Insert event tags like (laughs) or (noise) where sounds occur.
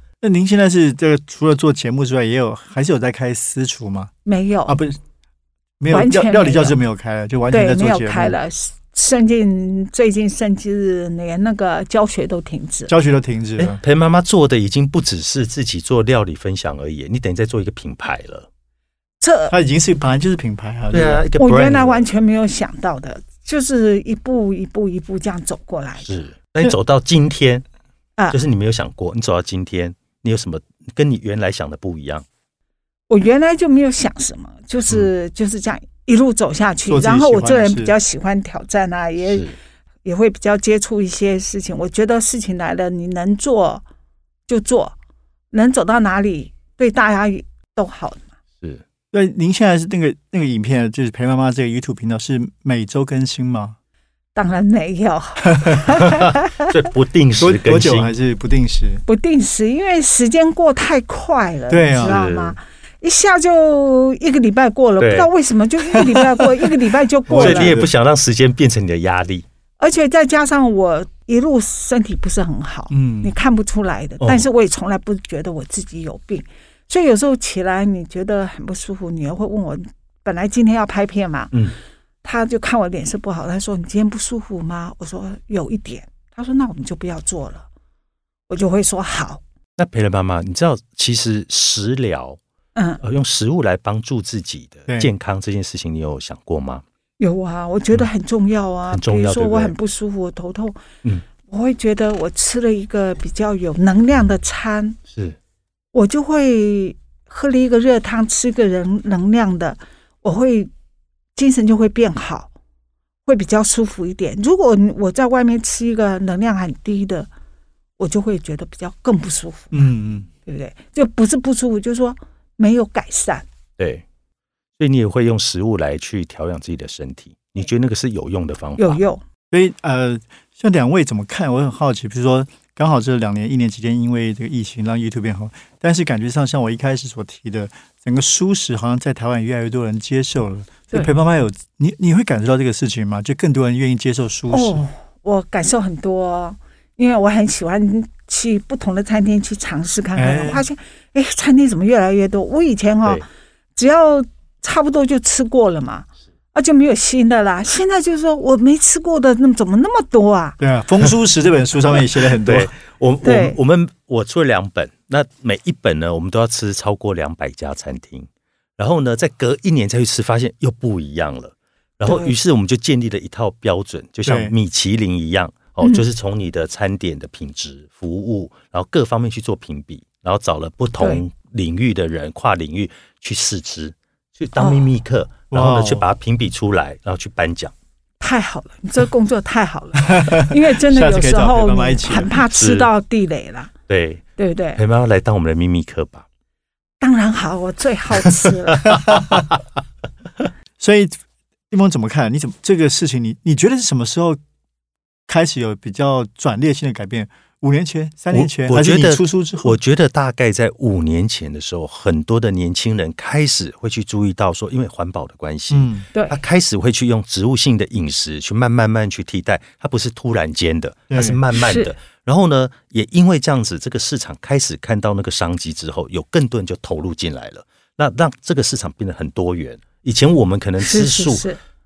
那您现在是这个除了做节目之外，也有还是有在开私厨吗？没有啊，不是，没有完料全没有料理教室没有开了，就完全在对，没做有节目，开了，甚至最近甚至连那个教学都停止。教学都停止哎、了。陪妈妈做的已经不只是自己做料理分享而已，你等于在做一个品牌了。这它已经是本来就是品牌啊，对啊，吧一个我 brand 原来了完全没有想到的，就是一步一步一步这样走过来的。是，那你走到今天，啊就是你没有想过，你走到今天，你有什么跟你原来想的不一样？我原来就没有想什么，就是就是这样一路走下去嗯做。自己然后我喜欢这个的人事比较喜欢挑战啊，也是也会比较接触一些事情。我觉得事情来了，你能做就做，能走到哪里对大家都好。是，对，您现在是那个那个影片，啊就是陪妈妈这个 YouTube 频道是每周更新吗？当然没有 (laughs) 所以不定时多多更 (laughs) 久新，还是不定时？不定时，因为时间过太快了，对啊你知道吗？一下就一个礼拜过了，不对知道为什么就一个礼 (laughs) 拜过，一个礼拜就过所对以啊你了。也不想让时间变成你的压力。而且再加上我一路身体不是很好，嗯你看不出来的哦，但是我也从来不觉得我自己有病，所以有时候起来你觉得很不舒服，女儿会问我，本来今天要拍片嘛，嗯，她就看我脸色不好，她说你今天不舒服吗？我说有一点，她说那我们就不要做了，我就会说好，那陪了妈妈，你知道，其实食疗，嗯，呃，用食物来帮助自己对的健康这件事情，你有想过吗？有啊，我觉得很重要啊，很重比要如说对不对我很不舒服，我头痛，嗯，我会觉得我吃了一个比较有能量的餐，是，我就会喝了一个热汤，吃个人能量的，我会精神就会变好，会比较舒服一点。如果我在外面吃一个能量很低的，我就会觉得比较更不舒服，嗯嗯，对不对？就不是不舒服，就是说没有改善。对，所以你也会用食物来去调养自己的身体，你觉得那个是有用的方法？有用，所以呃，像两位怎么看？我很好奇，比如说刚好这两年一年期间，因为这个疫情让 YouTube 变红，但是感觉上像我一开始所提的，整个舒适好像在台湾越来越多人接受了。所以对陪妈妈有你，你会感受到这个事情吗？就更多人愿意接受舒适，哦，我感受很多，因为我很喜欢去不同的餐厅去尝试看看，哎我发现哎，餐厅怎么越来越多？我以前哦哈、对只要差不多就吃过了嘛，啊就没有新的啦。现在就是说我没吃过的，那么怎么那么多啊？对啊，《风舒适》这本书上面也写了很多，对我我对我们我做两本，那每一本呢，我们都要吃超过两百家餐厅，然后呢，再隔一年再去吃，发现又不一样了。然后，对于是我们就建立了一套标准，就对像米其林一样，哦，就是从你的餐点的品质、服务，然后各方面去做评比，然后找了不同领域的人，跨领域去试吃，去当秘密客，然后哇哦呢，去把它评比出来，然后去颁奖。太好了，你这工作太好了，因为真的下次有可以时找陪候妈妈一你起很怕吃是到地雷啦，对，对不对？陪妈妈来当我们的秘密客吧。当然好，我最好吃了。 (laughs) 所以一萌怎么看？你怎么这个事情你？你觉得是什么时候开始有比较转捩性的改变？五年前、三年前，我还我是觉你得出书之后我？觉得大概在五年前的时候，很多的年轻人开始会去注意到说，因为环保的关系，嗯，对他，开始会去用植物性的饮食去慢慢慢去替代，它不是突然间的，对它是慢慢的是。然后呢，也因为这样子，这个市场开始看到那个商机之后，有更多人就投入进来了，那让这个市场变得很多元。以前我们可能吃是素，是是，